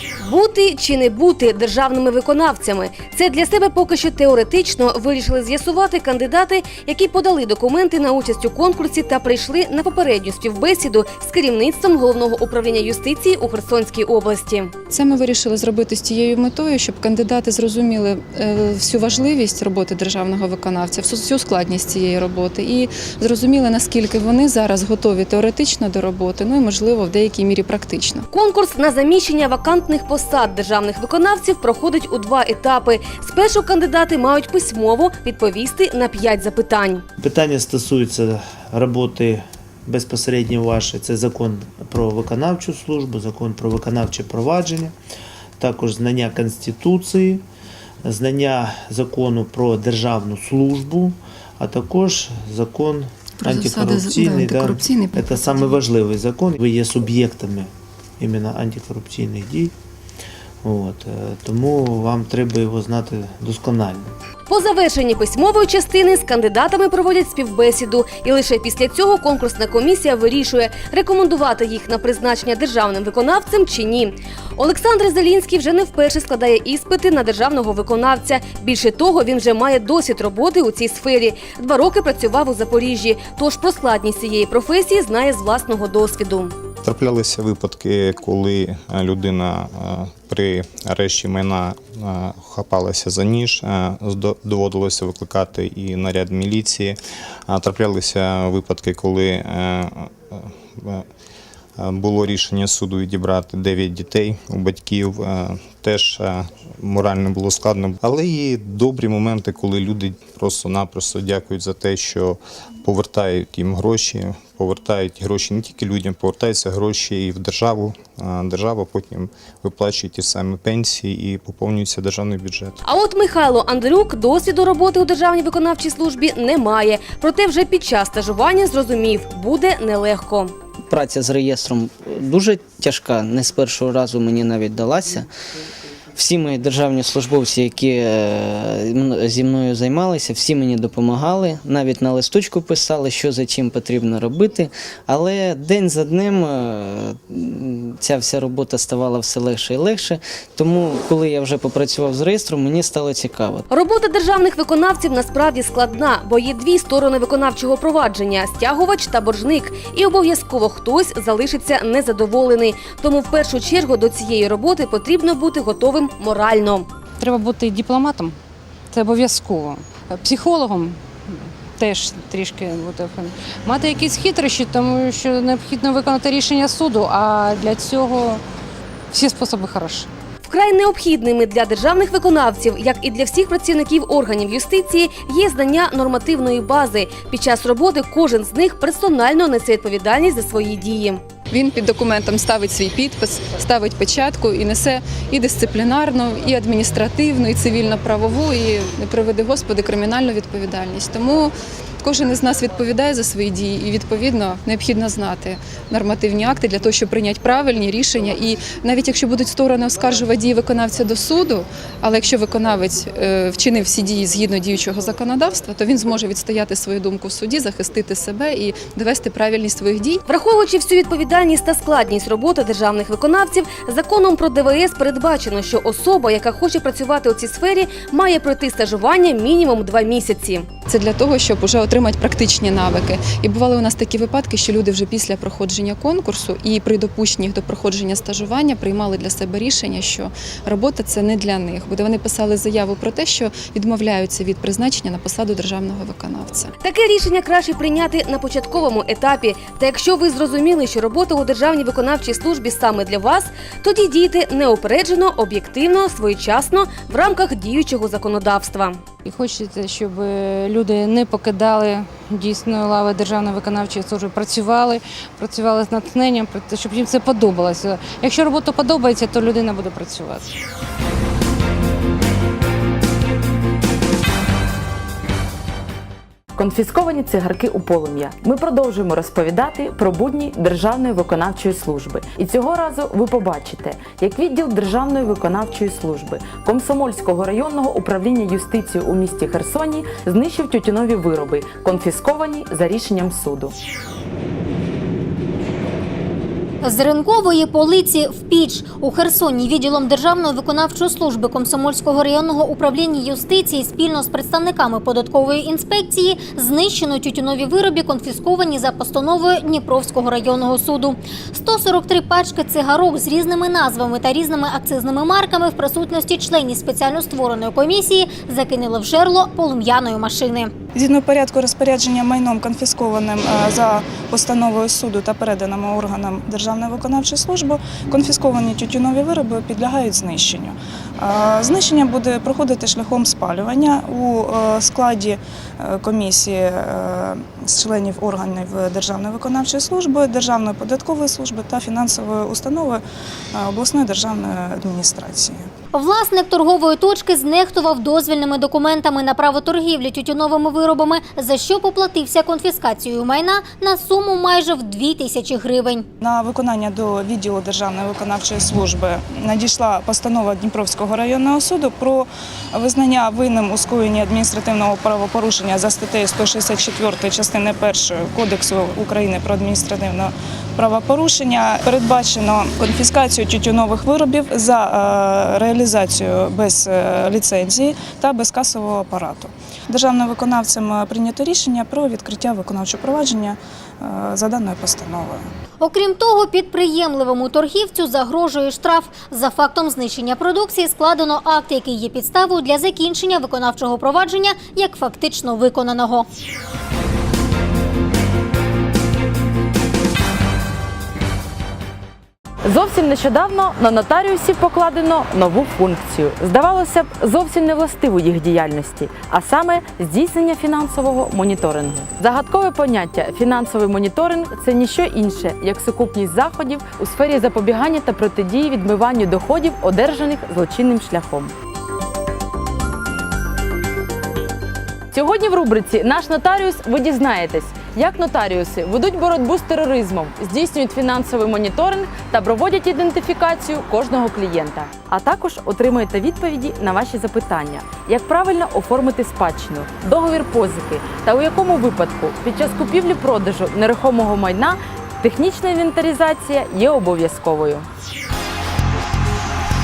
Бути чи не бути державними виконавцями це для себе поки що теоретично вирішили з'ясувати кандидати, які подали документи на участь у конкурсі та прийшли на попередню співбесіду з керівництвом головного управління юстиції у Херсонській області. Це ми вирішили зробити з тією метою, щоб кандидати зрозуміли е, всю важливість роботи державного виконавця, всю- всю складність цієї роботи, і зрозуміли, наскільки вони зараз готові теоретично до роботи, ну і можливо в деякій мірі практично. Конкурс на заміщення вакантних посад державних виконавців проходить у два етапи. Спершу кандидати мають письмово відповісти на п'ять запитань. Питання стосуються роботи безпосередньо вашої. Це закон про виконавчу службу, закон про виконавче провадження, також знання Конституції, знання закону про державну службу, а також закон Про засади, антикорупційний. да, антикорупційний. Це саме важливий закон. Ви є суб'єктами іменно антикорупційних дій. От, е, тому вам треба його знати досконально. По завершенні письмової частини з кандидатами проводять співбесіду, і лише після цього конкурсна комісія вирішує, рекомендувати їх на призначення державним виконавцем чи ні. Олександр Зелінський вже не вперше складає іспити на державного виконавця. Більше того, він вже має досвід роботи у цій сфері. Два роки працював у Запоріжжі, тож про складність цієї професії знає з власного досвіду. Траплялися випадки, коли е, людина е, при арешті майна е, хапалася за ніж, доводилося викликати і наряд міліції. Траплялися випадки, коли було рішення суду відібрати 9 дітей у батьків. е, Теж е, морально було складно. Але є добрі моменти, коли люди просто-напросто дякують за те, що повертають їм гроші, повертають гроші не тільки людям, повертаються гроші і в державу. Держава потім виплачує ті самі пенсії і поповнюється державний бюджет. А от Михайло Андрюк досвіду роботи у державній виконавчій службі не має. Проте вже під час стажування зрозумів, буде нелегко. Праця з реєстром дуже тяжка, не з першого разу мені навіть далася. Всі мої державні службовці, які е, зі мною займалися, всі мені допомагали, навіть на листочку писали, що за чим потрібно робити. Але день за днем е, ця вся робота ставала все легше і легше. Тому, коли я вже попрацював з реєстром, мені стало цікаво. Робота державних виконавців насправді складна, бо є дві сторони виконавчого провадження стягувач та боржник. І обов'язково хтось залишиться незадоволений. Тому в першу чергу до цієї роботи потрібно бути готовим морально. Треба бути дипломатом, це обов'язково. Психологом теж трішки буде Мати якісь хитрощі, тому що необхідно виконати рішення суду, а для цього всі способи хороші. Вкрай необхідними для державних виконавців, як і для всіх працівників органів юстиції, є знання нормативної бази. Під час роботи кожен з них персонально несе відповідальність за свої дії. Він під документом ставить свій підпис, ставить печатку і несе і дисциплінарну, і адміністративну, і цивільно-правову, і не приведи Господи кримінальну відповідальність. Тому кожен із нас відповідає за свої дії, і відповідно необхідно знати нормативні акти для того, щоб прийняти правильні рішення. І навіть якщо будуть сторони оскаржувати дії виконавця до суду, але якщо виконавець е, вчинив всі дії згідно діючого законодавства, то він зможе відстояти свою думку в суді, захистити себе і довести правильність своїх дій. Враховуючи всю відповідальність та складність роботи державних виконавців, законом про ДВС передбачено, що особа, яка хоче працювати у цій сфері, має пройти стажування мінімум два місяці. Це для того, щоб вже отримати практичні навики. І бували у нас такі випадки, що люди вже після проходження конкурсу і при допущенні до проходження стажування приймали для себе рішення, що робота це не для них, бо вони писали заяву про те, що відмовляються від призначення на посаду державного виконавця. Таке рішення краще прийняти на початковому етапі. Та якщо ви зрозуміли, що робота у державній виконавчій службі саме для вас, тоді дійте неупереджено, об'єктивно, своєчасно в рамках діючого законодавства. І хочеться, щоб е, люди не покидали дійсно лави державної виконавчої служби, працювали, працювали з натхненням, щоб їм це подобалося. Якщо робота подобається, то людина буде працювати. Конфісковані цигарки у полум'я. Ми продовжуємо розповідати про будні Державної виконавчої служби. І цього разу ви побачите, як відділ Державної виконавчої служби Комсомольського районного управління юстиції у місті Херсоні знищив тютюнові вироби, конфісковані за рішенням суду. З ринкової полиці в піч у Херсоні відділом Державної виконавчої служби Комсомольського районного управління юстиції спільно з представниками податкової інспекції знищено тютюнові вироби, конфісковані за постановою Дніпровського районного суду. 143 пачки цигарок з різними назвами та різними акцизними марками в присутності членів спеціально створеної комісії закинули в жерло полум'яної машини. Згідно порядку розпорядження майном конфіскованим е, за постановою суду та переданими органам Державної виконавчої служби, конфісковані тютюнові вироби підлягають знищенню. Е, Знищення буде проходити шляхом спалювання у е, складі комісії з членів органів Державної виконавчої служби, Державної податкової служби та фінансової установи обласної державної адміністрації. Власник торгової точки знехтував дозвільними документами на право торгівлі тютюновими виробами, за що поплатився конфіскацією майна на суму майже в 2 тисячі гривень. На виконання до відділу Державної виконавчої служби надійшла постанова Дніпровського районного суду про визнання винним у скоєнні адміністративного правопорушення за статтею 164 частини 1 Кодексу України про адміністративне правопорушення. Передбачено конфіскацію тютюнових виробів за е, реалізацію без е, ліцензії та без касового апарату. Державним виконавцем е, прийнято рішення про відкриття виконавчого провадження за даною постановою. Окрім того, підприємливому торгівцю загрожує штраф. За фактом знищення продукції складено акт, який є підставою для закінчення виконавчого провадження як фактично виконаного. Зовсім нещодавно на нотаріусів покладено нову функцію. Здавалося б, зовсім не властиву їх діяльності, а саме здійснення фінансового моніторингу. Загадкове поняття фінансовий моніторинг це ніщо інше, як сукупність заходів у сфері запобігання та протидії відмиванню доходів, одержаних злочинним шляхом. Сьогодні в рубриці Наш нотаріус ви дізнаєтесь, як нотаріуси ведуть боротьбу з тероризмом, здійснюють фінансовий моніторинг та проводять ідентифікацію кожного клієнта. А також отримуєте відповіді на ваші запитання, як правильно оформити спадщину, договір позики та у якому випадку під час купівлі-продажу нерухомого майна технічна інвентаризація є обов'язковою.